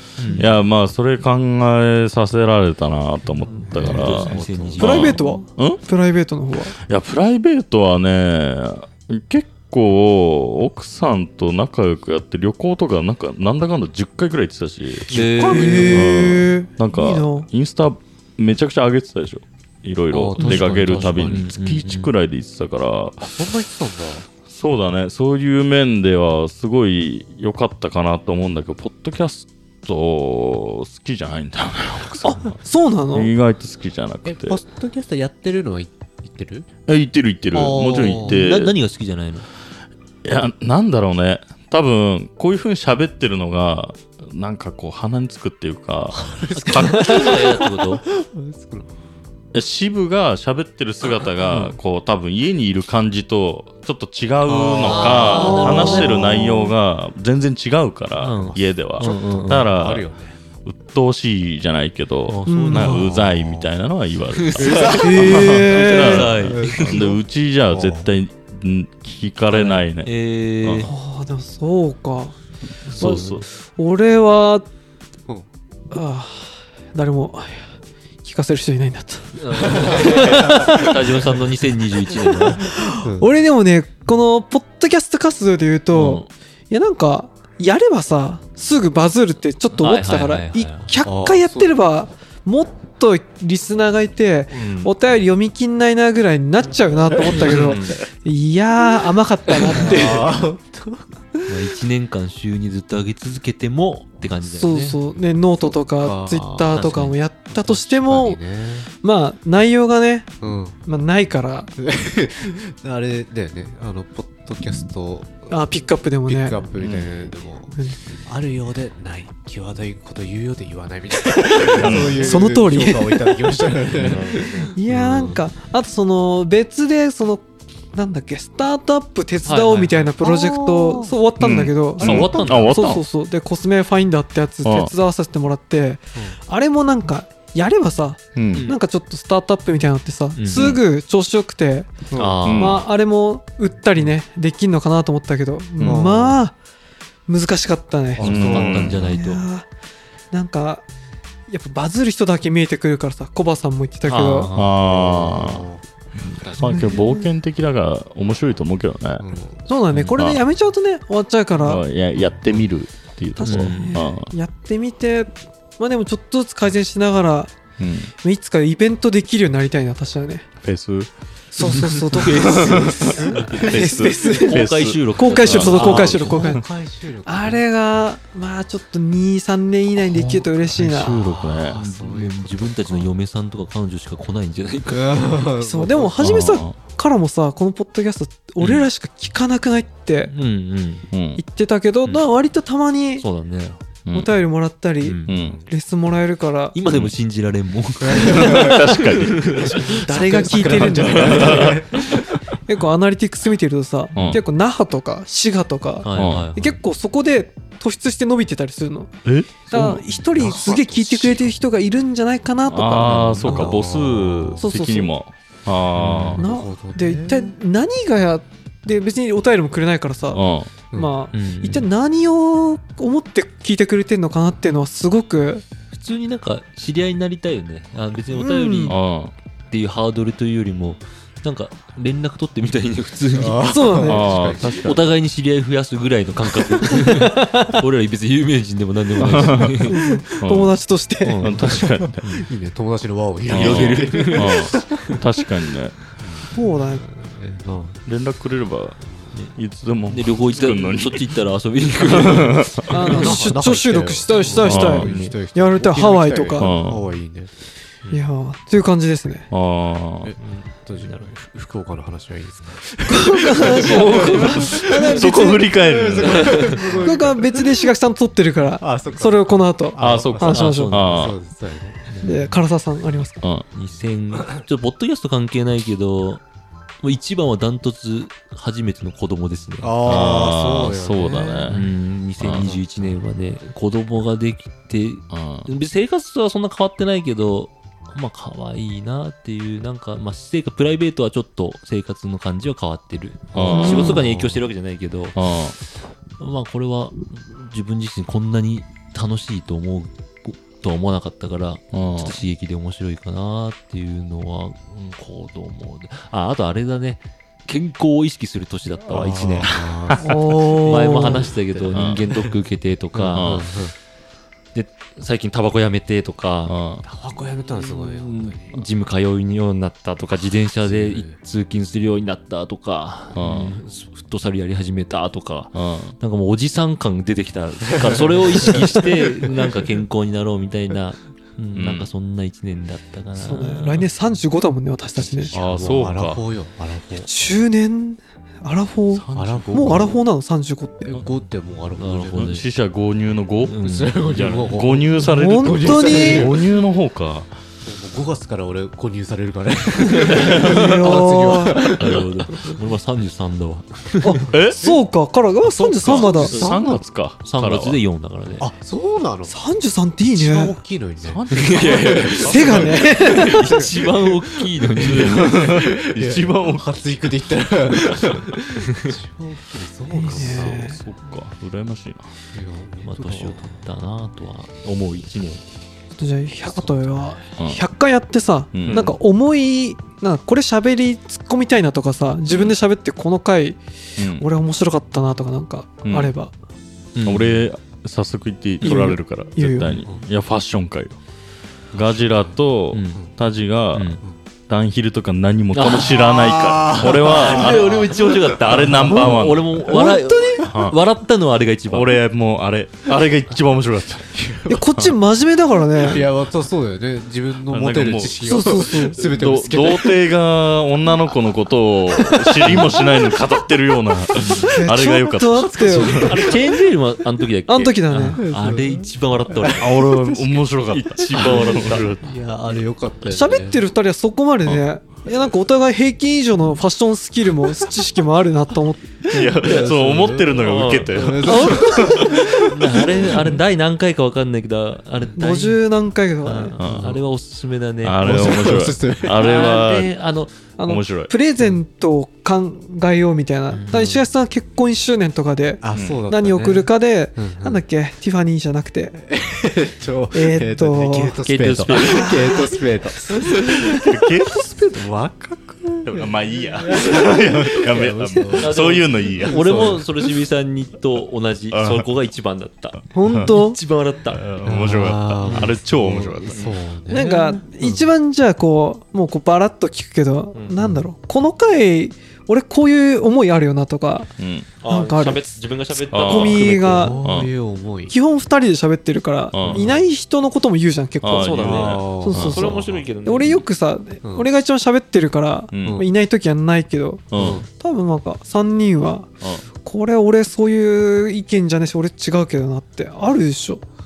ん、いやまあそれ考えさせられたなと思ったから、プライベートはうんプライベートの方はいやプライベートはね結構奥さんと仲良くやって旅行とかなんかなんだかんだ10回くらい行ってたしでへえなんかいいなインスタめちゃくちゃ上げてたでしょいろいろあー出かけるたびに確か月に1くらいで行ってたからそんな言ってたんだ。そうだねそういう面ではすごい良かったかなと思うんだけどポッドキャスト好きじゃないんだよね奥さんそうながの意外と好きじゃなくえ、てポッドキャストやってるのは言ってるえ行ってる行ってるあーもちろん行っなて何が好きじゃない いのや、なんだろうね。多分、こういう風に喋ってるのが、なんかこう、鼻につくっていう か、かっそれが嫌だってことえシブが喋ってる姿が、こう、多分家にいる感じと、ちょっと違うのかあー、話してる内容が全然違うから、うん家では。うんうんうんだから、あるよね。鬱陶しいじゃないけど、あうんなんかうざいみたいなのは言われる。へえだからでうちじゃ絶対、ん聞かれないね。えーあーでもそうかそうそう。俺はうんあー誰も聞かせる人いないんだった田島さんの2021年の 俺でもねこのポッドキャスト活動で言うと、いやなんかやればさすぐバズるってちょっと思ってたかはいらいはいはいはい100回やってればもっとリスナーがいてお便り読みきんないなぐらいになっちゃうなと思ったけどいやー甘かったなって1年間週にずっと上げ続けてもって感じだよそうねうそうねノートとそかっかツイッターとかもやったたとしても、確かにねまあ内容がね、うん、まあ、ないからあれだよねあのポッドキャストあピックアップでもピッねクアップみたいなのでも、あるようでない際どいこと言うようで言わないみたいないうその通り評価をいただきましたね いやーなんかあとその別でそのなんだっけスタートアップ手伝おうみたいなプロジェクト、あーそう終わったんだけど、あ終わったんだあ、終わったそうそうそうでコスメファインダーってやつ手ああ伝わさせてもらってあれもなんかやればさうんうんなんかちょっとスタートアップみたいなのってさ、うんすぐ調子よくて、あうんーまああれも売ったりねできんのかなと思ったけど、んまあ難しかったねあそうだったんじゃないいとや。ーなんかやっぱバズる人だけ見えてくるからさコバさんも言ってたけどあああ。まあ、確けど冒険的だが面白いと思うけどね。かにそうだねこれでやめちゃうとね終わっちゃうからあややってみるっていうとこ確ろか。うんにやってみてまあでもちょっとずつ改善しながらうんいつかイベントできるようになりたいな確かにねフェスそうそうそうどこかフェス公開収録。公開収録そう公開収録公開公開収録あれがまあちょっと23年以内にできると嬉しいな収録ねあそうでいうも自分たちの嫁さんとか彼女しか来ないんじゃないか。そうでも初めさからもさこのポッドキャスト俺らしか聞かなくないってうんうん。うん言ってたけど、うんまあ割とたまにそうだね。おうん便りもらったり、うんうんレッスンもらえるから今でも信じられんもん。確かに誰が聞いてるんだろう結構アナリティクス見てるとさ、うん結構那覇とか滋賀とか、はいはいはいで結構そこで突出して伸びてたりするのえだから一人すげえ聞いてくれてる人がいるんじゃないかなとかああそうか母数的にもあななるほどねで一体何がやで別にお便りもくれないからさ、あうんまあ、うん一体何を思って聞いてくれてるのかなっていうのはすごく普通になんか知り合いになりたいよね。あ別にお便うりんあっていうハードルというよりも、なんか連絡取ってみたいね、普通に。そうだねあ確かおに互いに知り合い増やすぐらいの 感覚。俺ら別に有名人でも何でもな いし。友達として、うんうん確かにね いいね友達の輪を広広げるげる確かにねそうだね連絡くれればいつでもで旅行行った作るのら、にそっち行ったら遊びに行く。あのなんか出張収録したいしたいしたういん行きたい行きたいやりたいハワイとかうんハワイいいねいやーっていう感じですねあえどうしようふ福岡の話はいいですかあ そこ振り 返るんだ僕は別で志垣さんと撮ってるからあそっかそれをこの後あそうか話しま しょうあそうですそうですで唐沢さんあり ますかうん2000、ちょっとポッドキャスト関係ないけど、もう一番はダントツ初めての子供ですね。ああそうあーそうだだうねねん、2021年はね、子供ができうて、ん別に生活とはそんな変わってないけど、まあ可愛いなっていう、なんか、まあ私生活、プライベートはちょっと生活の感じは変わってる。あー仕事とかに影響してるわけじゃないけど、あまあこれは自分自身こんなに楽しいと思うとは思わなかったから、あちょっと刺激で面白いかなっていうのは、うん、行動もああとあれだね健康を意識する年だったわ1年あおー前も話したけどん人間ドック受けてとうんかで最近タバコやめてとかあタバコやめたんですごい本当にジム通うようになったとか自転車でうん通勤するようになったとかうんうんフットサルやり始めたとかあなんかもうおじさん感出てきたからそれを意識してなんか健康になろうみたい な、うんうんなんかそんな1年だったかな。そうね来年35だもんね私たちねあそうアラかフォーよアラフォー中年アラフォーアラフォーもうアラフォーなの35ってえ5ってもうアラフォーじゃアラフォーない死者購入の5、うんじゃあもうもう誤入されるってこと本当に誤入の方か5月から俺購入され るからね あなるほど。俺は33だわ。えそうかからあ33まだ3月か3月で4だからね。あそうなの33っていい一番大ねきいのにね背がね一番大きいのに。一番大きい発育で言ったら一番大きいそうなんだねそっか羨ましいないやま本あ、当だ年を取ったなとは思う1年。じゃあ100あとはうん100回やってさ、うんなんか思いなんかこれ喋り突っ込みたいなとかさ自分で喋ってこの回うん俺面白かったなとかなんかうんあれば、俺早速言っていいいいよ取られるからいいよ絶対にいやファッション界よガジラとうんタジがうんダンヒルとか何もかも知らないから俺はあれも一応面白かったあれナンバーワン俺も笑い、は笑ったのはあれが一番。俺もうあれあれが一番面白かったいやこっち真面目だからいねや、またそうだよね。自分の持てる知識そうをそうそう全てどをつけて。童貞が女の子のことを知りもしないのに語ってるようなあれが良かっちたょっとあったよあれ、チェーンジェールもあの時だっけあの時だねああれ一番笑った俺。あ俺面白かった一番笑ったいや、あれよかったよ、ね。喋ってる二人はそこまでねいやなんかお互い平均以上のファッションスキルも知識もあるなと思っていやそう思ってるのがウケたようんあれ、あれ、第何回かわかんないけど、あれ、第50何回かがねああれはおすすめだね。あれは面面白い白いあれあはれあの、あの面白いプレゼントを考えようみたいな、だから石橋さん結婚1周年とかであ、そうだった、ね。何送るかで、うんうんなんだっけティファニーじゃなくてとえーっとゲートスペード。ゲゲートスペーゲートスペード若くないまあいいややめやめそういうのいいや俺もそれしみさんにと同じ、あそこが一番だった。本当一番笑った。面白かっあーたあれ超面白かっド。たそうなね。んか一番じゃあこうもうこうバラッと聞くけど、うんなんだろうこの回俺こういう思いあるよなとかうんなんかある喋っ自分が喋ったあ込みがこういう思い。基本2人で喋ってるからうんいない人のことも言うじゃん結あ構ーそうだねいいそうそうそうそれは面白いけどでね。俺よくさ、うん俺が一番喋ってるから、うんまあいない時はないけどうんうん多分なんか3人はこれ俺そういう意見じゃねえし俺違うけどなってあるでしょ